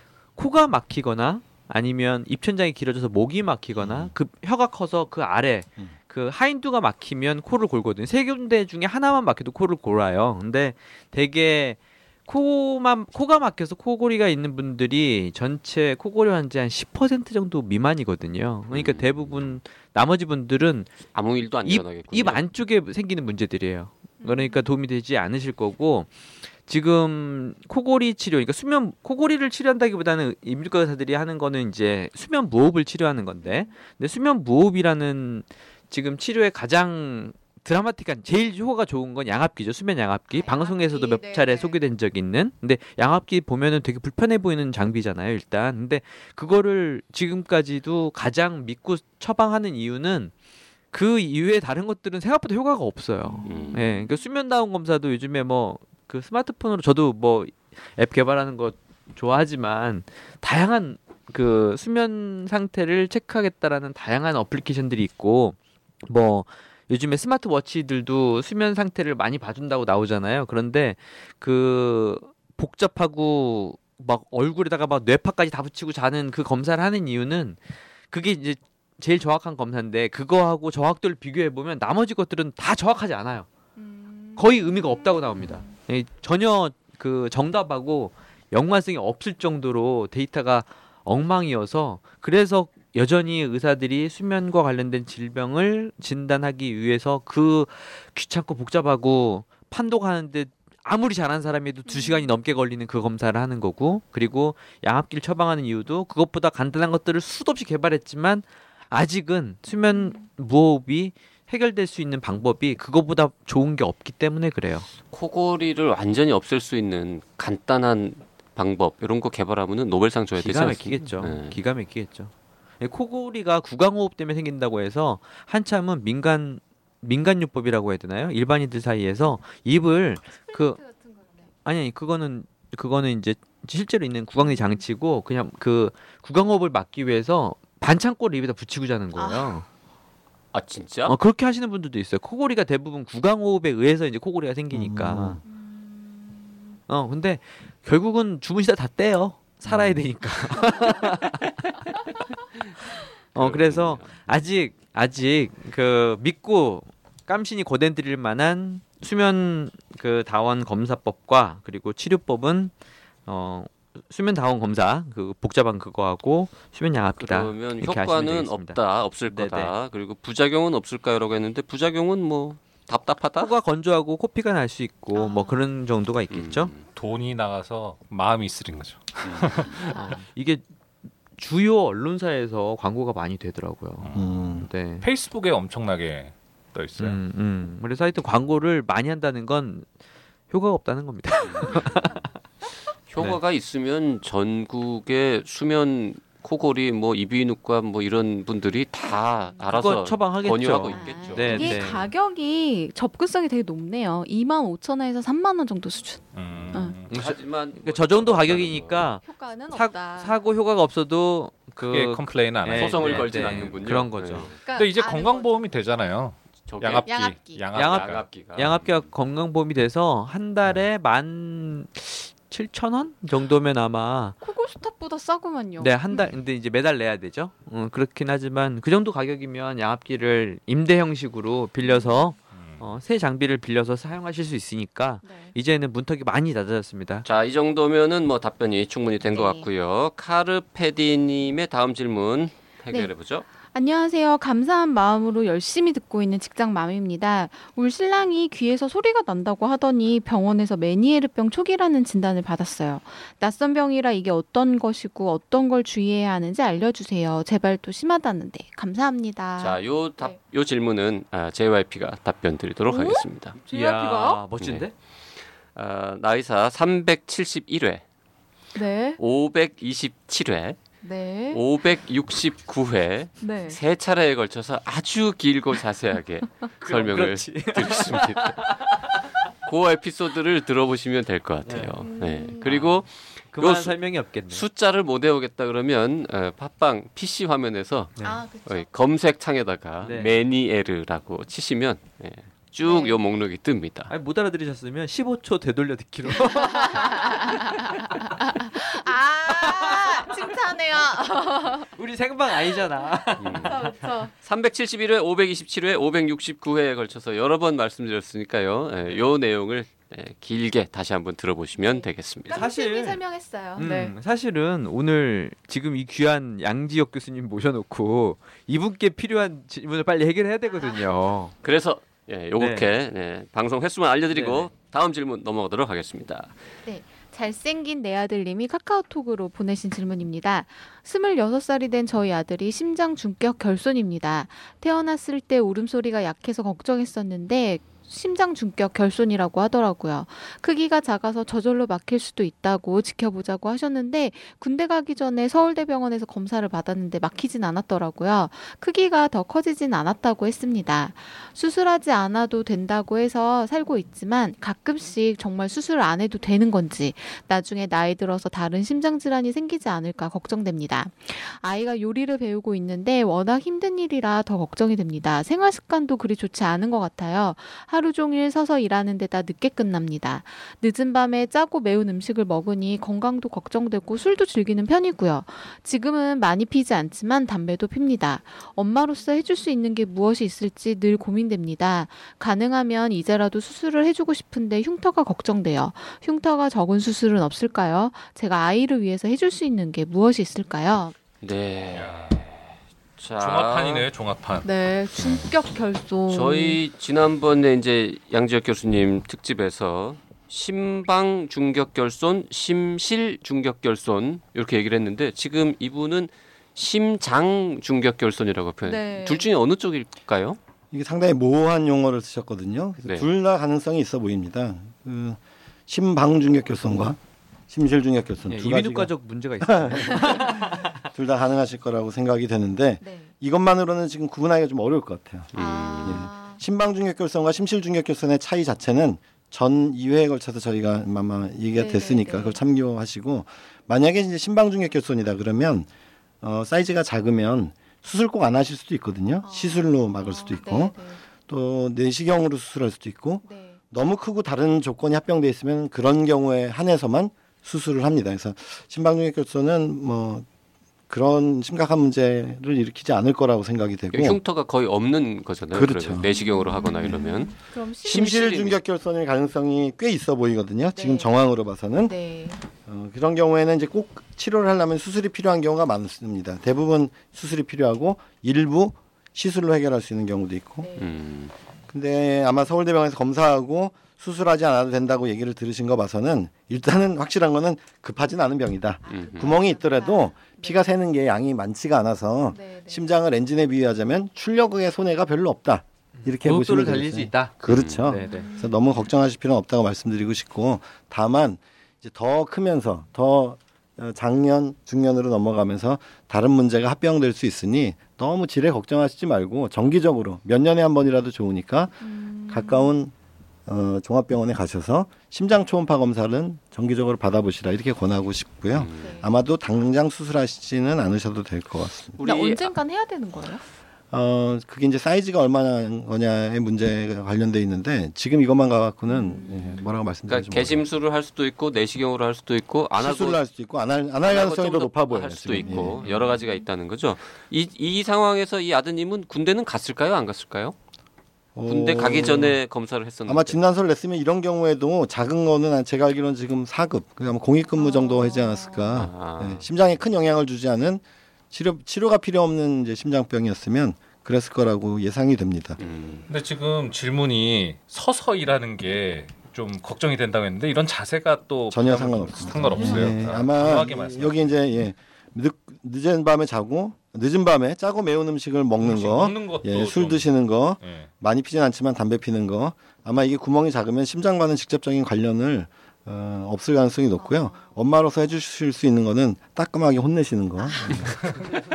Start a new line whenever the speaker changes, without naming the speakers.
코가 막히거나 아니면 입천장이 길어져서 목이 막히거나 그 혀가 커서 그 아래
음.
그 하인두가 막히면 코를 골거든요. 세 군데 중에 하나만 막혀도 코를 골아요. 근데 되게 코만 코가 막혀서 코골이가 있는 분들이 전체 코골이 환자의 한10% 정도 미만이거든요. 그러니까
음.
대부분 나머지 분들은
아무 일도 안
입-
일어나겠군요.
입 안쪽에 생기는 문제들이에요.
음.
그러니까 도움이 되지 않으실 거고 지금 코골이 치료, 그러니까 수면 코골이를 치료한다기보다는 임질과 의사들이 하는 거는 이제 수면 무호흡을 치료하는 건데, 근데 수면 무호흡이라는 지금 치료의 가장 드라마틱한 제일 효과가 좋은 건 양압기죠 수면 양압기
아,
방송에서도 몇
양압기,
차례
네네.
소개된 적이 있는 근데 양압기 보면은 되게 불편해 보이는 장비잖아요 일단 근데 그거를 지금까지도 가장 믿고 처방하는 이유는 그 이외에 다른 것들은 생각보다 효과가 없어요
음.
예, 그러니까 수면 다운 검사도 요즘에 뭐 그 스마트폰으로 저도 뭐 앱 개발하는 거 좋아하지만 다양한 그 수면 상태를 체크하겠다라는 다양한 어플리케이션들이 있고 뭐 요즘에 스마트워치들도 수면 상태를 많이 봐준다고 나오잖아요. 그런데 그 복잡하고 막 얼굴에다가 막 뇌파까지 다 붙이고 자는 그 검사를 하는 이유는 그게 이제 제일 정확한 검사인데 그거하고 정확도를 비교해 보면 나머지 것들은 다 정확하지 않아요. 거의 의미가 없다고 나옵니다. 예, 전혀 그 정답하고 연관성이 없을 정도로 데이터가 엉망이어서 그래서 여전히 의사들이 수면과 관련된 질병을 진단하기 위해서 그 귀찮고 복잡하고 판독하는데 아무리 잘하는 사람이도 두 시간이 넘게 걸리는 그 검사를 하는 거고 그리고 양압기를 처방하는 이유도 그것보다 간단한 것들을 수도 없이 개발했지만 아직은 수면 무호흡이 해결될 수 있는 방법이 그거보다 좋은 게 없기 때문에 그래요.
코골이를 완전히 없앨 수 있는 간단한 방법 이런 거 개발하면은 노벨상 줘야 되지
기가
않습니까?
막히겠죠.
네.
기가 막히겠죠. 예, 코골이가 구강호흡 때문에 생긴다고 해서 한참은 민간 민간요법이라고 해야 되나요? 일반인들 사이에서 입을 그 아니 아니 그거는 그거는 이제 실제로 있는 구강내 장치고 그냥 그 구강호흡을 막기 위해서 반창고를 입에다 붙이고 자는 거예요.
아 진짜?
어, 그렇게 하시는 분들도 있어요. 코골이가 대부분 구강호흡에 의해서 이제 코골이가 생기니까. 어 근데 결국은 주무시다 다 떼요. 살아야 되니까. 어 그래서 아직 아직 그 믿고 깜신이 고된드릴 만한 수면 그 다원 검사법과 그리고 치료법은 어 수면 다원 검사 그 복잡한 그거하고 수면 양압기다.
그러면
이렇게 하시면
효과는
되겠습니다.
없다, 없을
네네.
거다. 그리고 부작용은 없을까요라고 했는데 부작용은 뭐 답답하다.
코가 건조하고 코피가 날 수
아.
있고 뭐 그런 정도가 있겠죠.
음.
돈이 나가서 마음이 쓰린 거죠.
어, 이게 주요 언론사에서 광고가 많이 되더라고요.
음.
네.
페이스북에 엄청나게 떠 있어요.
음, 음. 그래서 하여튼 광고를 많이 한다는 건 효과가 없다는 겁니다.
음,
네.
효과가 있으면 전국의 수면 코골이 뭐 이비인후과 뭐 이런 분들이 다 알아서
그건 처방하겠죠.
권유하고 있겠죠.
네, 네.
이게 가격이 접근성이 되게 높네요. 2만 5천 원에서 3만 원 정도 수준.
음.
응.
하지만
그러니까 저 정도 가격이니까
효과는 없다.
사, 고 효과가 없어도
그게
그
컴플레인 안
네,
해요.
뭐 소송을
네,
걸진
네.
않는군요.
그런 거죠.
그러니까
근데
아,
이제 건강보험이 되잖아요.
저게
양압기,
양압기.
양압-
양압,
양압기가
양압기가 건강보험이 돼서 한 달에 만 7천 원 정도면 아마
코골스탑보다 싸구만요.
네 한 달 근데 이제 매달 내야 되죠. 음, 그렇긴 하지만 그 정도 가격이면 양압기를 임대 형식으로 빌려서
음.
어, 새 장비를 빌려서 사용하실 수 있으니까
네.
이제는 문턱이 많이 낮아졌습니다.
자, 이 정도면은 뭐 답변이 충분히 된 것
네.
같고요. 카르페디님의 다음 질문 해결해 보죠.
안녕하세요. 감사한 마음으로 열심히 듣고 있는 직장 맘입니다. 울 신랑이 귀에서 소리가 난다고 하더니 병원에서 메니에르병 초기라는 진단을 받았어요. 낯선 병이라 이게 어떤 것이고 어떤 걸 주의해야 하는지 알려주세요. 제발 또 심하다는데 감사합니다.
자, 요 답, 요 질문은 아, JYP가 답변 드리도록
네. 오?
하겠습니다.
이야, 멋진데?
아, 나이사 371회,
네,
527회,
네,
569회
네.
세 차례에 걸쳐서 아주 길고 자세하게 설명을 드렸습니다. 그 에피소드를 들어보시면 될 것 같아요. 네.
음.
그리고
그만
수-
설명이 없겠네.
숫자를 못 외우겠다 그러면 어, 팟빵 PC 화면에서
네.
아, 그렇죠.
어, 검색창에다가
네.
매니에르라고 치시면 예, 쭉
네.
요 목록이 뜹니다.
아니 못 알아들으셨으면 15초 되돌려 듣기로.
아, 칭찬해요.
우리 생방 아니잖아.
그렇죠.
371회, 527회, 569회에 걸쳐서 여러 번 말씀드렸으니까요.
네.
예, 요 내용을 예, 길게 다시 한번 들어보시면
네.
되겠습니다.
사실-
깜찍이 설명했어요.
음,
네.
사실은 오늘 지금 이 귀한 양지혁 교수님 모셔놓고 이분께 필요한 질문을 빨리 해결해야 되거든요.
그래서 예,
네.
요렇게 예, 방송 횟수만 알려드리고
네네.
다음 질문 넘어가도록 하겠습니다.
잘생긴 내 아들님이 카카오톡으로 보내신 질문입니다. 26살이 된 저희 아들이 심장 중격 결손입니다. 태어났을 때 울음소리가 약해서 걱정했었는데 심장 중격 결손이라고 하더라고요. 크기가 작아서 저절로 막힐 수도 있다고 지켜보자고 하셨는데 군대 가기 전에 서울대병원에서 검사를 받았는데 막히진 않았더라고요. 크기가 더 커지진 않았다고 했습니다. 수술하지 않아도 된다고 해서 살고 있지만 가끔씩 정말 수술 안 해도 되는 건지 나중에 나이 들어서 다른 심장질환이 생기지 않을까 걱정됩니다. 아이가 요리를 배우고 있는데 워낙 힘든 일이라 더 걱정이 됩니다. 생활 습관도 그리 좋지 않은 것 같아요. 하루 종일 서서 일하는 데다 늦게 끝납니다. 늦은 밤에 짜고 매운 음식을 먹으니 건강도 걱정되고 술도 즐기는 편이고요. 지금은 많이 피지 않지만 담배도 핍니다. 엄마로서 해줄 수 있는 게 무엇이 있을지 늘 고민됩니다. 가능하면 이제라도 수술을 해주고 싶은데 흉터가 걱정돼요. 흉터가 적은 수술은 없을까요? 제가 아이를 위해서 해줄 수 있는 게 무엇이 있을까요?
네. 자,
종합판이네요, 종합판.
네, 중격 결손.
저희 지난번에 이제 양지혁 교수님 특집에서 심방 중격결손, 심실 중격결손 이렇게 얘기를 했는데 지금 이분은 심장 중격결손이라고 표현.
네.
둘 중에 어느 쪽일까요?
이게 상당히 모호한 용어를 쓰셨거든요. 그래서
네.
둘 다 가능성이 있어 보입니다. 그 심방중력결손과 심실중력결손
예,
네. 두 가지가
이비인후과적 문제가 있어요.
둘 다 가능하실 거라고 생각이 되는데
네.
이것만으로는 지금 구분하기가 좀 어려울 것 같아요. 예,
아,
심방중력결손과 심실중력결손의 차이 자체는 전 2회에 걸쳐서 저희가 아마 얘기가
네,
됐으니까
네.
그걸 참고하시고 만약에 이제 심방중력결손이다 그러면 어, 사이즈가 작으면 수술 꼭 안 하실 수도 있거든요.
아.
시술로 막을 수도 있고
네,
또 내시경으로 수술할 수도 있고
네, 네.
너무 크고 다른 조건이 합병돼 있으면 그런 경우에 한해서만 수술을 합니다. 그래서 심방중액결손은 뭐 그런 심각한 문제를 일으키지 않을 거라고 생각이 되고
흉터가 거의 없는 거잖아요.
그렇죠. 음.
그러면 내시경으로 하거나 이러면
그럼
심실
심실 중격결손일 가능성이 꽤 있어 보이거든요. 지금
네.
정황으로 봐서는
네.
어, 그런 경우에는 이제 꼭 치료를 하려면 수술이 필요한 경우가 많습니다. 대부분 수술이 필요하고 일부 시술로 해결할 수 있는 경우도 있고.
음,
근데 아마 서울대병원에서 검사하고 수술하지 않아도 된다고 얘기를 들으신 거 봐서는 일단은 확실한 거는 급하진 않은 병이다.
음, 음.
구멍이 있더라도 피가 새는 게 양이 많지가 않아서
네, 네.
심장을 엔진에 비유하자면 출력의 손해가 별로 없다. 이렇게 보시면
고속도로 달릴 수
되겠어요.
있다.
그렇죠.
음, 네네.
그래서 너무 걱정하실 필요는 없다고 말씀드리고 싶고 다만 이제 더 크면서 더 어, 장년 중년으로 넘어가면서 다른 문제가 합병될 수 있으니 너무 질에 걱정하시지 말고 정기적으로 몇 년에 한 번이라도 좋으니까 가까운 어, 종합병원에 가셔서 심장 초음파 검사는 정기적으로 받아보시라 이렇게 권하고 싶고요.
음.
네.
아마도 당장 수술하시지는 않으셔도 될 것 같습니다.
근데 언젠간 해야 되는 거예요?
어 그게 이제 사이즈가 얼마나 거냐의 문제가 관련돼 있는데 지금 이것만 가갖고는 예, 뭐라고 말씀드리지
그러니까 개심술을 할 수도 있고 내시경으로 할 수도 있고 안 하고
수술을 할 수도 있고 안할
안 하고
가능성이 더
좀
높아 보여요.
할 수도
지금. 네.
있고 여러 가지가 있다는 거죠. 이, 이 상황에서 이 아드님은 군대는 갔을까요? 안 갔을까요?
예.
군대
어,
가기 전에 검사를 했었는데
아마 진단서를 냈으면 이런 경우에도 작은 거는 제가 알기로는 지금 4급 그러니까 공익근무 정도 하지 않았을까.
아.
예, 심장에 큰 영향을 주지 않은 치료 치료가 필요 없는 이제 심장병이었으면 그랬을 거라고 예상이 됩니다.
음,
근데 지금 질문이 서서 일하는 게 좀 걱정이 된다고 했는데 이런 자세가 또
전혀 상관없습니다.
상관없어요.
예,
아,
아마
강하게 말씀.
여기 이제 예, 늦, 늦은 밤에 자고 늦은 밤에 짜고 매운 음식을 먹는
음식
거,
먹는 것도
예, 술
좀-
드시는 거,
예.
많이 피진 않지만 담배 피는 거 아마 이게 구멍이 작으면 심장과는 직접적인 관련을 어, 없을 가능성이 높고요. 엄마로서 해주실 수 있는 거는 따끔하게 혼내시는 거.